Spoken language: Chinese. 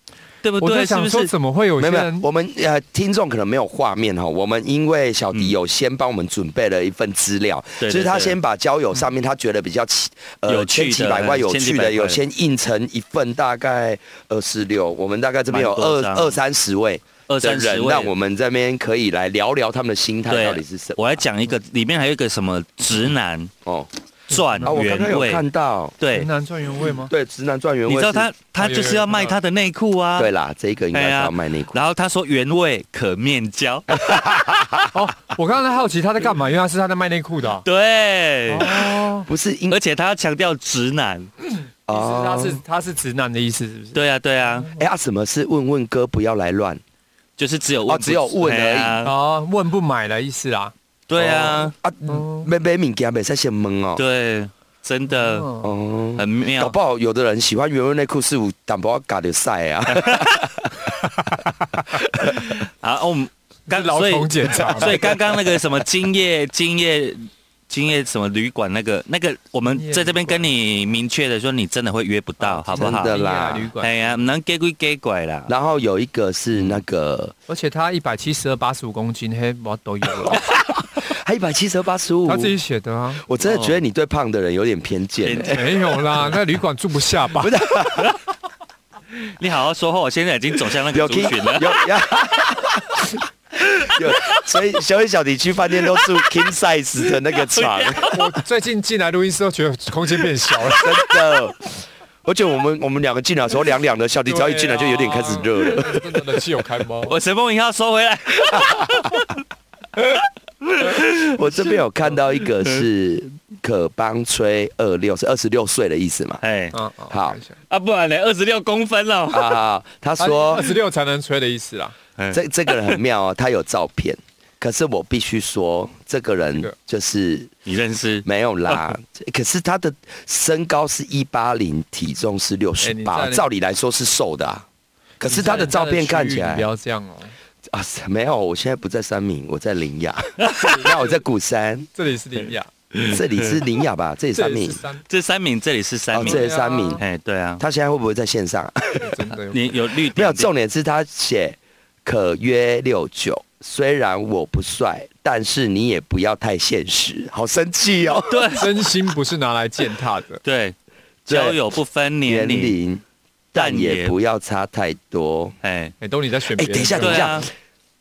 对不我在对？是不想说是？怎么会有没些有没有人，我们呃听众可能没有画面哈，我们因为小迪嗯有先帮我们准备了一份资料，对对就是他对先把交友上面他觉得比较奇呃有趣千的奇百怪、嗯有千奇趣百的，怪有的先印成一份大概二十六，我们大概这边有蛮多二张二三十位。二的三十人，位让我们这边可以来聊聊他们的心态对到底是什么。我来讲一个，里面还有一个什么直男哦，转啊，我刚刚原有味，看到，对很，难赚原 味吗？对，直男转原味你知是，道他他就是要卖他的内裤啊，对啦，这个应该是哎呀要卖内裤。然后他说原味可面交， 哦，我刚刚在好奇他在干嘛，因为他是他在卖内裤的啊。对，哦，不是因而且他要强调直男，意思是他是哦他是直男的意思，是不是？对啊对啊，哎啊，什么是问问哥不要来乱就是只有哦问不，只有问而已哎呀哦，问不买的意思啦。对啊，啊？哦买买物件买在先问哦。对，真的哦哦，很搞妙不，好有的人喜欢原味内裤是有淡薄嘎的晒啊。 啊，我们刚劳所以童检查嘛，所以 刚刚那个什么今夜今夜。今夜什么旅馆那个那个，我们在这边跟你明确的说，你真的会约不到，好不好？哦真的啦旅馆哎，呀，唔能给鬼给拐啦。然后有一个是那个，而且他一百七十二八十五公斤，嘿，我都有了， 还一百七十八十五他。自己写的啊，我真的觉得你对胖的人有点偏见哦偏欸。没有啦，那旅馆住不下吧？不是，你好好说话，我现在已经走向那个有族 King 群了。有有，所以所以小地区饭店都住 King size 的那个床，我最近进来录音室都觉得空间变小了。真的。而且我们我们两个进来的时候凉凉的，小弟只要一进来就有点开始热了。嗯了，啊真的冷气有开吗？我陈梦莹要收回来，我这边有看到一个是可邦吹二六，是二十六岁的意思 嘛？哎嗯，好啊，不然呢？二十六公分哦了，啊，他说二十六才能吹的意思啦。哎这这个人很妙哦，他有照片，可是我必须说，这个人就是你认识？没有啦，可是他的身高是一八零，体重是六哎十你在八，那照理来说是瘦的、啊，可是他的照片看起你在人来家的区域你不，要这样哦。啊，没有，我现在不在三明，我在林雅，那我在鼓山，这里是林雅，这里是林雅吧？这里这三里明是，三，这三名，这里是三哦，名这，里三明对，哎，对啊，他现在会不会在线上？哎真的有你有绿没点有，重点是他写可约六九，虽然我不帅，但是你也不要太现实，好生气哦。对，真心不是拿来践踏的对，对交友不分年年龄，龄，但但也也不要差太多。哎，哎，都你在选哎别人的。等一下等一对下啊，